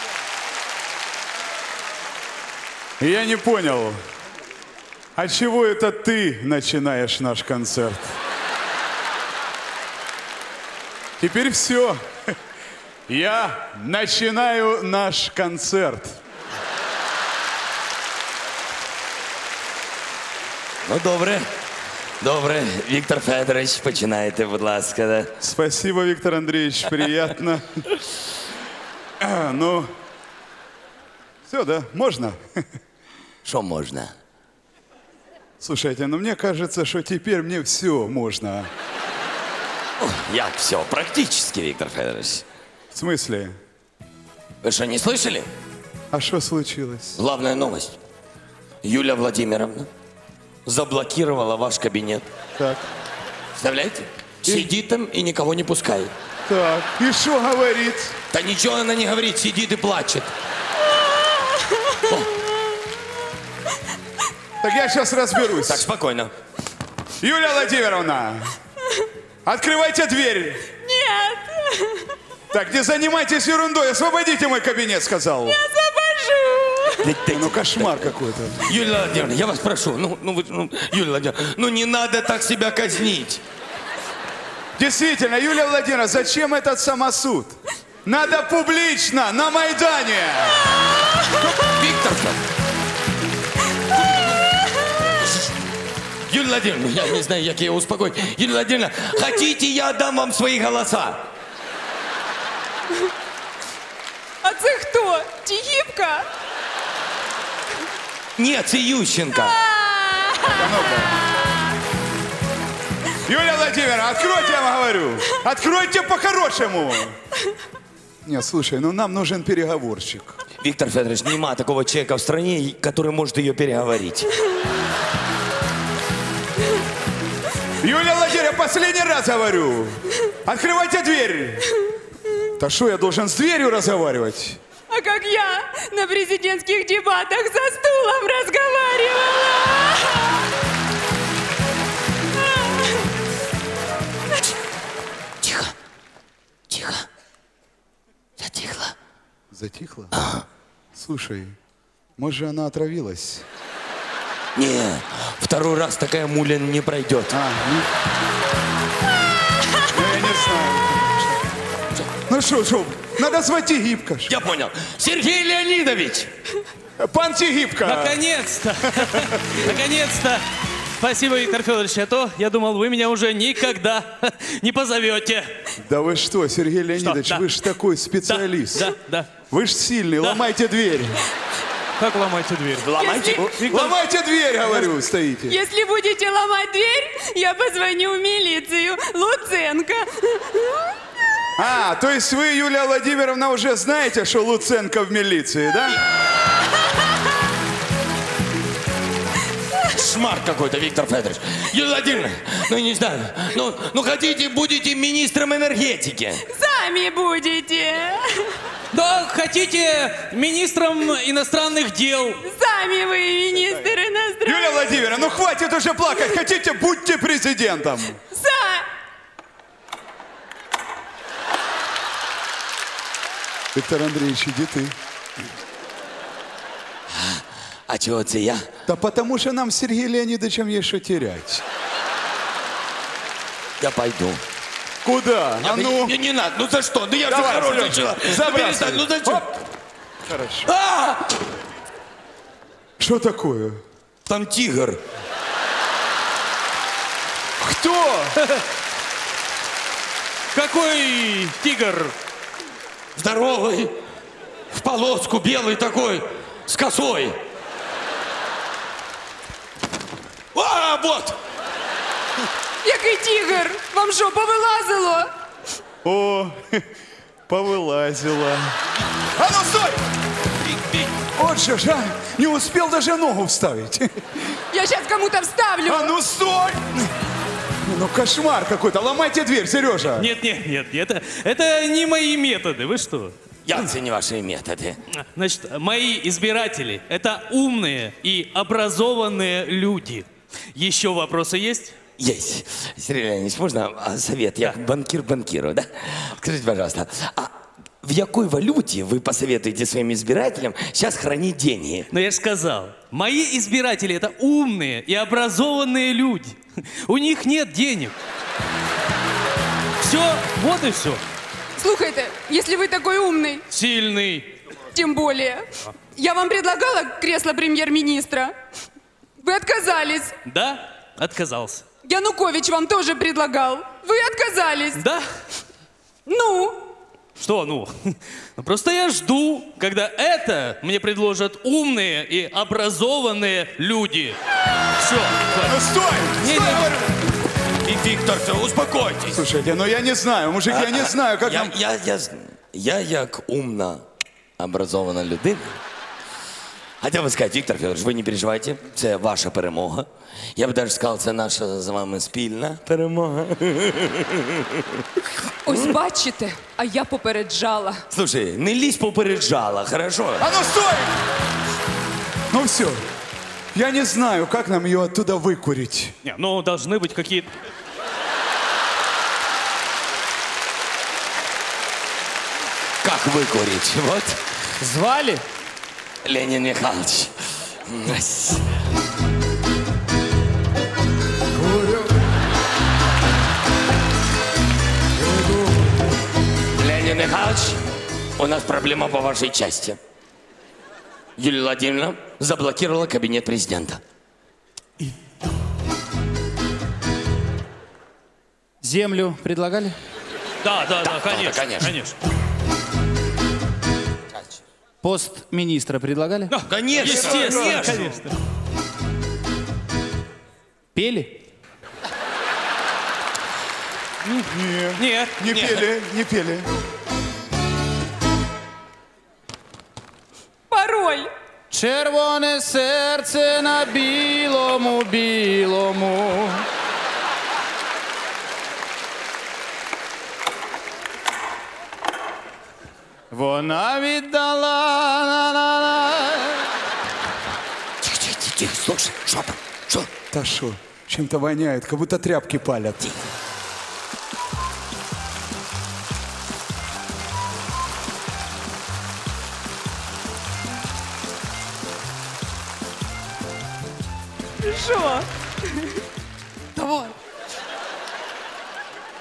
Я не понял, а чего это ты начинаешь наш концерт? Теперь все. Я начинаю наш концерт. Ну, добре. Добре. Віктор Федорович, починайте, будь ласка. Да. Спасибо, Виктор Андреевич, приятно. А, ну, все, да, можно? Що можна? Слушайте, ну мне кажется, что теперь мне все можно. Як все? Практически, Виктор Федорович. В смысле? Вы что, не слышали? А что случилось? Главная новость. Юлия Владимировна заблокировала ваш кабинет. Так, Представляете? Сидит там и никого не пускает. так, и что говорит? Да ничего она не говорит, сидит и плачет. Так я сейчас разберусь. Так, спокойно. Юлия Владимировна, открывайте дверь. Нет, Так, не занимайтесь ерундой, освободите мой кабинет, сказал. освобожу. Ну, кошмар какой-то. Юлия Владимировна, я вас прошу, ну, ну, вы, ну, Юлия Владимировна, ну не надо так себя казнить. Действительно, Юлия Владимировна, зачем этот самосуд? Надо публично, на Майдане. Виктор Юлия Владимировна, я не знаю, я ее успокоить. Юлия Владимировна, хотите, я отдам вам свои голоса? А це хто? Тігіпка? Нет, це Ющенко. Юлия Владимировна, откройте, я вам говорю. Откройте по-хорошему. Нет, слушай, ну нам нужен переговорщик. Виктор Федорович, нема такого человека в стране, который может ее переговорить. Юлия Владимировна, последний раз говорю. Открывайте дверь. Да что, я должен с дверью разговаривать? А как я на президентских дебатах за стулом разговаривала. Тихо, тихо. Затихло. Затихла? Слушай, может, она отравилась? Не, второй раз такая муля не пройдет. А, ну... Ну, я не знаю. Ну что, что, надо звать Тигибка. ж. Я понял. Сергей Леонидович! Пан Тигибка. Наконец-то! Наконец-то! Спасибо, Виктор Федорович, а то я думал, вы меня уже никогда не позовете. Да вы что, Сергей Леонидович, Да. вы же такой специалист. да, да. Вы же сильный, Да. ломайте дверь. Как ломаете дверь? Ломайте. Ломайте дверь, говорю, стоите. Если будете ломать дверь, я позвоню в милицию. А, то есть вы, Юлия Владимировна, уже знаете, что Луценко в милиции, да? Шмар какой-то, Виктор Федорович. Юлия Владимировна, ну не знаю, ну, ну хотите, будете министром энергетики. Сами будете. Да, хотите министром иностранных дел? Сами вы министр иностранных. Юлия Владимировна, ну хватит уже плакать. Хотите, будьте президентом. Виктор Андреевич, иди ты. А чого це я? Да потому что нам с Сергеем Леонидовичем есть что терять. Я пойду. Куда? А ну. Не, не надо, ну за что? Ну я же Давай, хороший Серёж, человек. Ну, забрасывай. перестань, ну зачем? Оп. Хорошо. А! Что такое? Там тигр. Кто? Какой тигр? Здоровый, в полоску, белый такой, с косой. А, вот! Який тігр? Вам що, повилазило? О, повылазила. А ну стой! Вот же, ж, а, не успел даже ногу вставить. Я сейчас кому-то вставлю. А ну стой! Ну кошмар какой-то. Ломайте дверь, Сережа. Нет, нет, нет, это, это не мои методы, вы что? Я ценю ваши методы. Значит, мои избиратели – это умные и образованные люди. Еще вопросы есть? Есть. Сергей Леонидович, можно а, совет? Я банкир банкиру, да? Скажите, пожалуйста, а в якой валюте вы посоветуете своим избирателям сейчас хранить деньги? Но я же сказал, мои избиратели это умные и образованные люди. У них нет денег. Все, вот и все. Слухайте, если вы такой умный, Сильный. тем более, я вам предлагала кресло премьер-министра. Вы отказались. Да, отказался. Янукович вам тоже предлагал. Вы отказались. Да? Ну, Что, ну? Ну, Просто я жду, когда это мне предложат умные и образованные люди. Все. Ну стой! Не, стой, не, говорю. И Виктор, все, успокойтесь. Слушайте, ну я не знаю, мужик, я не знаю, как я, нам... я, я, я як умна, образована людина. Хотя бы скажете, Віктор Федорович, ви не переживайте, це ваша перемога. Я б навіть сказав, це наша з вами спільна перемога. Ось бачите, а я попереджала. Слушай, не лізь попереджала, хорошо? А ну стой! Ну все. Я не знаю, как нам ее оттуда выкурить. Не, ну должны быть какие-то... Как выкурить? Вот. Звали? Ленин Михайлович. Леонид Михайлович, у нас проблема по вашей части. Юлия Владимировна заблокировала кабинет президента. Землю предлагали? Да, да, да, конечно, конечно. конечно. Пост министра предлагали? Конечно, Естественно, конечно. Пели? Нет, Не нет. пели, не пели. Пароль. Червоне серце на білому, білому. Вона віддала на-на-на. Тихо, тихо, тихо, тихо, слушай, что там? Что? Да шо, чем-то воняет, как будто тряпки палят. Що? Давай.